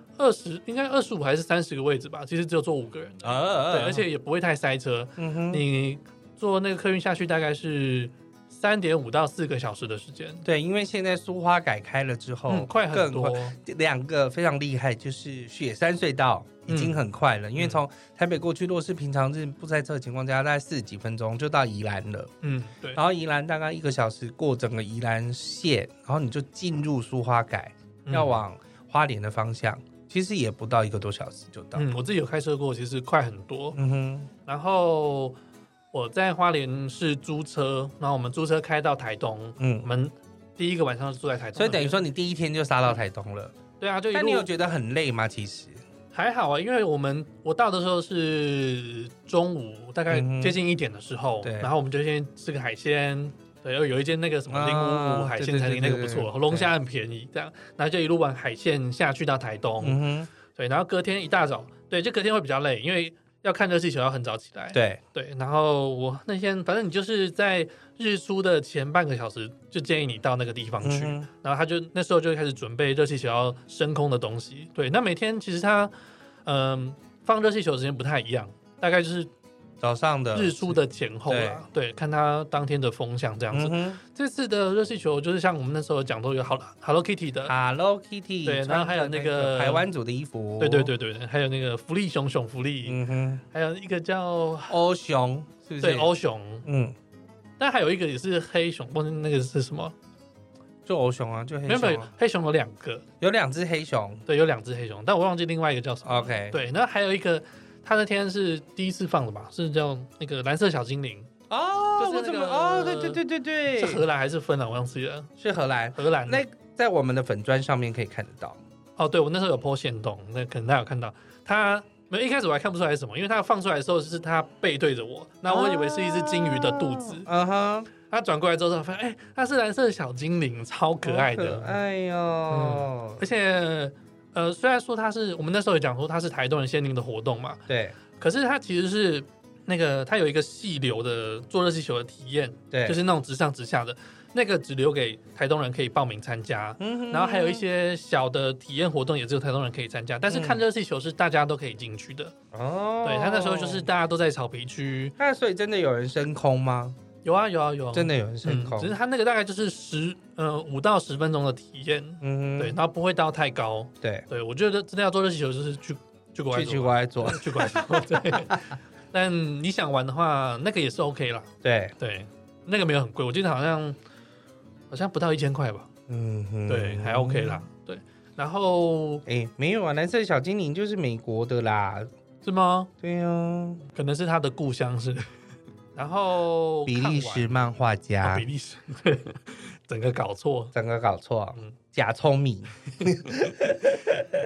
二十应该二十五还是三十个位置吧，其实只有坐五个人的，啊，啊对，而，且也不会太塞车，嗯哼，你坐那个客运下去大概是三点五到四个小时的时间，对，因为现在苏花改开了之后，嗯，快很哦更多快。，两个非常厉害，就是雪山隧道已嗯经很快了，因为从台北过去，若是平常日不塞车的情况下，大概四十几分钟就到宜兰了。嗯，对，然后宜兰大概一个小时过整个宜兰县，然后你就进入苏花改，嗯要往花莲的方向，其实也不到一个多小时就到。嗯，我自己有开车过，其实快很多。嗯哼，然后我在花莲是租车，然后我们租车开到台东，我嗯，们第一个晚上就住在台东那边，所以等于说你第一天就杀到台东了，对啊，就一但你有路觉得很累吗？其实，还好啊，因为我们我到的时候是中午，大概嗯哼接近一点的时候，对然后我们就先吃个海鲜。对，有有一间那个什么零五啊五海对鲜对餐厅，那对个对不对错，对龙虾很便宜，这样，然后就一路往海线下去到台东，嗯哼，对，然后隔天一大早，对，就隔天会比较累，因为要看热气球要很早起来，对，对，然后我那天反正你就是在日出的前半个小时，就建议你到那个地方嗯去。哼然后他就那时候就开始准备热气球要升空的东西。对，那每天其实他嗯、放热气球的时间不太一样，大概就是早上的日出，的前后啦。对，看他当天的风向这样子。嗯哼。这次的热气球就是像我们那时候讲都有好 Hello Kitty 的， Hello Kitty，对然后还有穿着那那个台湾组的衣服，对对，对对，对还有那个福利熊熊福利，哦嗯哼，还有一个叫欧熊是不是？对，欧熊，嗯，但还有一个也是黑熊，忘记那个是什么。就欧熊啊，就黑原熊本啊，黑熊有两个，有两只黑熊。对，有两只黑熊，但我忘记另外一个叫什么。 OK，，对，那还有一个，他那天是第一次放的吧？是叫那个蓝色小精灵，哦，就是我怎那么个哦，对对对对是荷对，兰还是芬兰？我忘记了，是荷兰。荷兰的。那在我们的粉砖上面可以看得到，哦，对，我那时候有剖线洞，那可能大家有看到它。没有一开始我还看不出来是什么，因为它放出来的时候是它背对着我，那我以为是一只金鱼的肚子。嗯哼，它转过来之后，发现哎、它是蓝色小精灵，超可爱的。嗯好可爱哦哟而。且，呃，虽然说它是我们那时候也讲说它是台东人限定的活动嘛，对可是它其实是那个它有一个细流的坐热气球的体验，对，就是那种直上直下的，那个只留给台东人可以报名参加。嗯哼，然后还有一些小的体验活动，也只有台东人可以参加。但是看嗯热气球是大家都可以进去的。哦，对，他那时候就是，大家都在草皮区，那所以真的有人升空吗？有啊有啊有啊，真的有人升嗯，空只。是它那个大概就是十呃五到十分钟的体验，嗯哼，对，然后不会到太高。对，对我觉得真的要做热气球，就是去去国外去去做国外 做，去国外做。对，但你想玩的话，那个也是 OK 啦。对，对，那个没有很贵，我记得好像好像不到一千块吧。嗯哼，对，还 OK 啦。。对，然后哎，没有啊，蓝色小精灵就是美国的啦。是吗？对啊，可能是他的故乡是，然后比利时看漫画完哦家比，利时，对整个搞错。整个搞错嗯，假聪明。